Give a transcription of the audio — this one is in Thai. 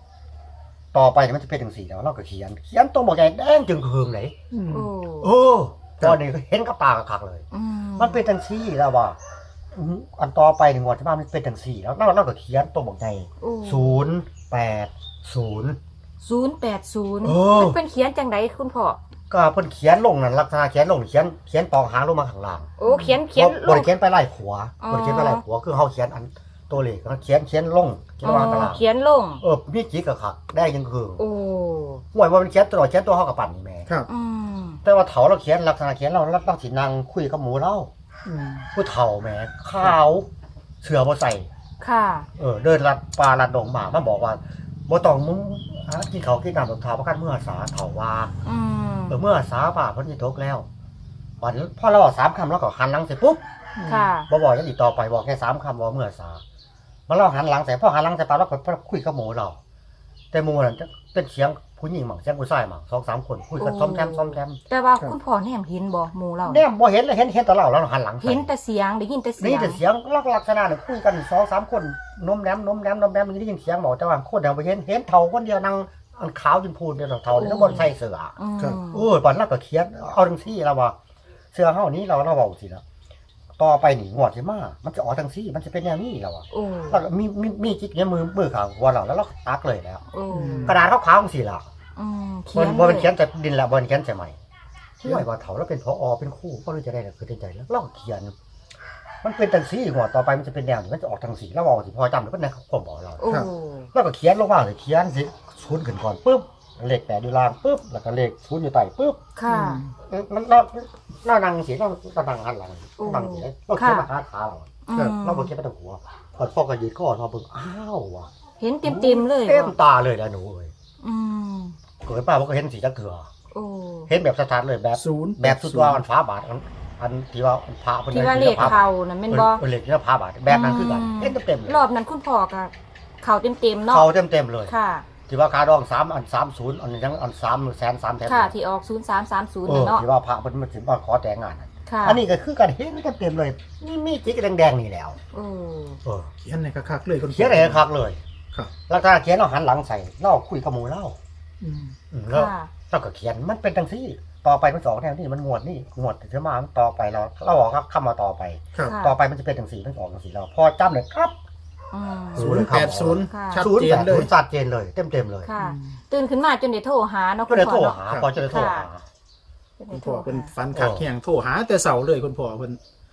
ต่อไปมันจะเป็นจังซี่แล้วเราก็เขียนเขียนตรงบอกใหญ่แดงจึงเคืองไหนอืมโอ้โอ้ตอนนี้ก็เห็นกับตากับคักเลยอืมมันเป็นจังซี่แล้วว่า อืมอันต่อไปในงวดที่มามันเป็นจังซี่แล้วเราเราก็เขียนตัวบอกใหญ่โอ้ศูนย์แปดศูนย์ ศูนย์แปดศูนย์เออ มันเป็นเขียนจังไดคุณพ่อ ก็เพิ่นเขียนลงนั่นลักษณะเขียนลงเขียนเขียนปองหางลงมาข้างล่างโอ้ เขียนเขียนบ่บ่ได้เขียนไปไล่ขัวอ๋อบ่ได้เขียนไปไล่ขัวคือเฮาเขียนอันตัวเลขแล้วเขียนเขียนลงเขียนอ๋วางข้างอล่างเขียนลง เออมีจิกกับคักได้ยังคือโอ้ ห่วยว่ามันเขียนตลอดเขียนตัวเฮากับปั่นนี่แม่ครับ อืมแต่ว่าเฒ่าเราเขียนลักษณะเขียนเราเราต้องสินั่งคุยกับหมูเรา อืมผู้เฒ่าแหมขาวเสือบ่ใส่ค่ะ เออเดินลัดปลาลัดดงหมามาบอกว่าบ่ต้องมึงหากินเขาวกินน้ำกับเฒ่าประกันเมื่อสาเฒ่าว่าอืมเออเมื่อสาป่าพ้นที่ตกแล้ววันพอเราบอกสามคำแล้วก็หันหลังเสร็จปุ๊บ ค่ะ บ่บอกยังอีกต่อไปบอกแค่สามคำว่าเมื่อสามาเราหันหลังใส่พอหันหลังใส่ปลาแล้วก็คุยกับหมูเรา แต่หมูนั่นจะเป็นเสียงผู้หญิงมั่งเสียงผู้ชายมั่งสองสามคนคุยกันโอ้ ซ้อมแซมซ้อมแซมแต่ว่าคุณพ่อแนมเห็นบ่หมู่เราเนี่ยบ่เห็นเลยเห็นเห็นแต่เราแล้วหันหลังใส่ เห็นแต่เสียงได้ยินแต่เสีนี่ยงแต่เสียงลักษณะเนี่ยคุยกันสองสามคนนมแนมนมแนมนมแนมมันได้ยินเสียงบอกแต่ว่าคนเดียวไปเห็นเห็นเท่าคนเดียวนั่งอันขาวจนพูนเดียวเท่าๆทั้งบนใส่เสื้ออืมโอ้ยปันเราก็เขียนเอาจังซี่แล้วว่าเสื้อเฮานี้เราเราเว้าสิแล้ว ต่อไปนี่งวดสิมา มันจะออกจังซี่ มันจะเป็นแนวนี้แล้วอะโอ้แล้วก็มีมีมีจิกเนี่ยมือมือข้างหัวเราแล้วเราก็ตักเลยแล้ว โอ้กระดาษขาวๆจังซี่ล่ะอืมเขีบ่ยนบ่เป็นลเขียนแต่ดินละบ่เป็นเขียนใส่ใหม่ห่วยว่าเฒ่าแล้วเป็นพอเป็นครูก็รู้จะได้แล้วคือใจแล้วเราก็เขียน มันเป็นจังซี่งวดต่อไปมันจะเป็นแนวนี้มันจะออกจังซี่แล้วเว้าสิพอจำได้เพิ่นในความบอกเรา โอ้ แล้วก็เขียนลงมาเลยเขียนสิศูนย์ขึ้นก่อนปุ๊บ เลขแปดอยู่ล่างปุ๊บแล้วก็เลขศูนย์อยู่ใต้ปุ๊บค่ะเออมันเราเรานั่งเสียเราเรานั่งหันหลังโอ้นั่งเสียเราเขียนมาหาขาเราอืมเราบ่เขียนไปทางหัวพอฟอกก็ยืนก็มาเบิ่งอ้าวว่ะเห็นเต็มเต็มๆเลยเต็มบ่ตาเลยนะหนูเอ้ยอืมเกิดป้าบ่ก็เห็นสีจักเถื่อโอ้เห็นแบบสถานเลยแบบ ศูนย์แบบสุดว่ามันฟ้าบาทอันอันที่ว่าพระเพิ่นที่ว่าเลขพระเขานั่นแม่นบ่ เออเลขที่ว่าพระบาทแบบนั้นคือกันอืม เห็นเต็มๆเลย รอบนั้นคุณพ่อก็เขาเต็มเต็มๆเนาะเขาเต็มๆเลย ค่ะ ที่ว่าการดองสามอันสามศูนย์อันยังอันสามแสนสามแสนค่ะ ที่ออก 0330เออน่ะเนาะ ที่ว่าพระมันมันถึงมาขอแต่งงานน่ะค่ะอันนี้ก็คือการเห็นกันเต็มเลย นี่มีจิ๊กแดงๆนี่แล้วโอ้เออเขียนในคักๆเลยคุณพ่อเขียนอะไรคักเลยครับแล้วถ้าเขียนเราหันหลังใส่เล่าคุยกับหมูเล่าอืมอืมแล้วค่ะ เราก็เขียนมันเป็นจังซี่ ต่อไปมันสองแนวนี่มันงวดนี่งวดจะมามันต่อไปเราเราบอกครับคำมาต่อไปครับค่ะ ต่อไปมันจะเป็นจังสี่มันออกจังสี่เราพอจำเลยครับ อืมศูศูนนย์ย์แปดศูนย์ค่ะ ชัดศูนย์เจแปนดเลศูย นย์ชัดเจนเลยเต็มเต็มๆเลยค่ะ ตื่นขึ้นมาจนได้โทรหาเนาะก็เลยโทรคุณพ่อหาเนาะพอจะเลยโทรหาจนคุได้ณโทพ่รอเป็นหาฟันขักแข่งโทรหาแต่เสาเลยคุณพ่อเพิ่น